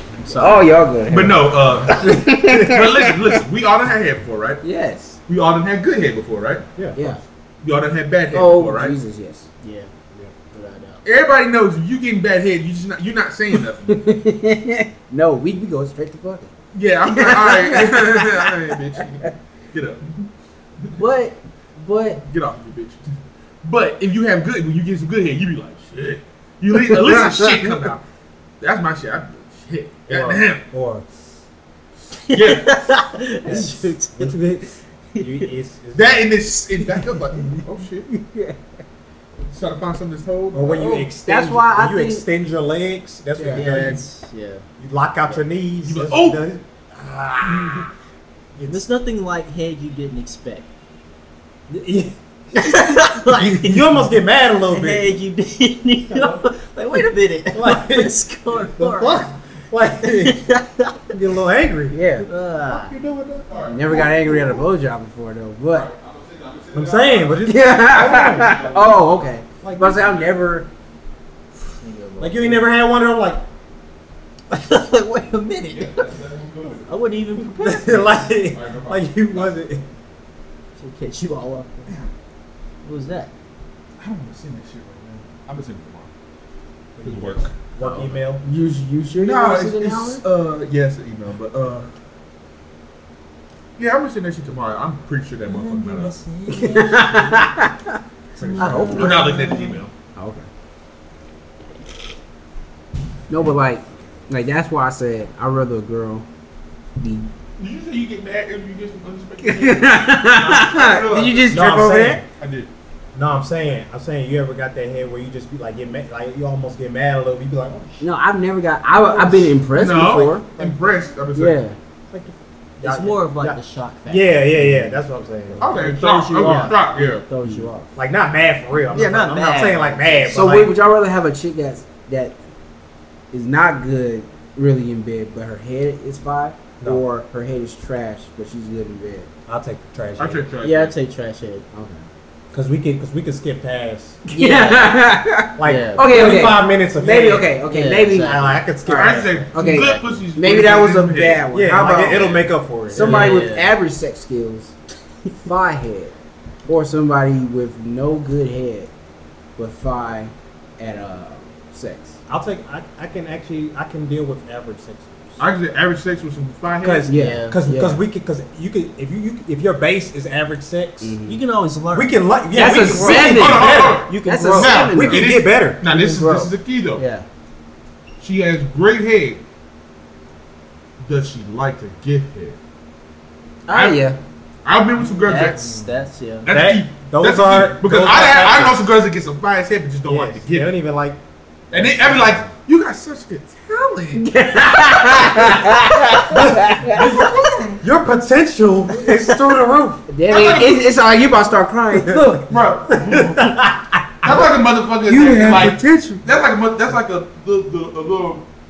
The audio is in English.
Oh, y'all good. But no, uh, but listen, listen. We all done had hair before, right? Yes. We all done had good hair before, right? Yeah. We all done had bad hair Oh before, right? Jesus, yes. Yeah. yeah, without a doubt. Everybody knows if you getting bad head, you just not, you're not saying nothing. no, we we go straight to fucking. yeah, I'm like, all right, all right, bitch, get up, But but get off me, bitch. But if you have good, when you get some good hair, you be like, shit. You at least, at least some shit come out. That's my shit. I be like, shit. Goddamn. Or, Yeah. it's good. You, it's, it's, That and this, and back up like, oh shit. Try to find something that's told. or when you Oh, extend, that's why when I you think- extend your legs, that's Yeah. when you, Yeah. go in. It's, yeah. you lock out your knees. You be like, "Oh!" that's- that's- ah. There's It's- nothing like head you didn't expect. you almost get mad a little bit. Head you didn't. You know? Like, wait a minute. Like- What's going The fuck? on? Like, you get a little angry. yeah. Ah. You doing that? All right. Never got angry at a blowjob before though, but I'm saying, but it's, yeah. oh, okay. Like- but I say I'm never. like you ain't never had one of them. Like, like, wait a minute. I wasn't even prepared like, like you wasn't. to catch you all up. What was that? I don't want to send that shit right now. I'm gonna send it tomorrow. It's work. Work email. You you sure you No, want it's, to sit an it's hour? uh yes, an email, but uh yeah, I'm gonna send that shit tomorrow. I'm pretty sure that motherfucker met us. I hope. We're not looking at the email. Okay. No, but like, like that's why I said I would rather a girl be. Did you say you get mad if you get some unexpected? Did just No, I'm saying. I did. No, I'm saying. I'm saying. You ever got that head where you just be like get mad, like you almost get mad a little. bit. You be like, oh, No, I've never got. I, I've been impressed No, impressed. I'm just before. Yeah. saying. like the- It's Y'all- more of like y'all- the shock factor. Yeah, yeah, yeah. That's what I'm saying. I was It in shock. I throws you was in off. shock. Yeah. Throws you off. Like not mad for real. I'm Yeah, not, not I'm mad. not saying like mad. So but wait, like, would y'all rather have a chick that's that is not good really in bed, but her head is fine, No. or her head is trash, but she's good in bed? I'll take the trash. I checked that. Yeah, I'd say trash head. Okay. Because we can, because we can skip past Yeah. like Yeah. Okay, okay. 35 minutes of maybe head. okay, okay, Yeah, maybe I, exactly. I could skip. I past. said Okay. good pussies. maybe that was a Yeah. bad one. Yeah, How like, about it, will make up for it. Somebody with Yeah. average sex skills, fine head, or somebody with no good head, but fine at uh sex. I'll take. I, I can actually. I can deal with average sex. I just said average sex with some fly Because heads. Yeah, yeah, because yeah. we could because you could if you, you if your base is average sex, You can always learn. we can like yeah Mm-hmm. That's we a can, seven. We Hold on, hold can, on, hold get better. You can That's a on. grow. seven. We can this- get better. Now this is Grow. this is the key though. yeah. She has great head. Does she like to get head? Ah, yeah. I've been with some girls That's that. that's yeah. That's That- deep. those that's are- deep. because those I are had, I know factors. some girls that get some biased head but just don't like Yes, to get they don't it. even like And they I be like, you got such good talent. your potential is through the roof. Then it, it's, it's like you about to start crying. Look, Bro. that's like a motherfucker you that's have like potential. that's like a mo- that's like a the, the, a little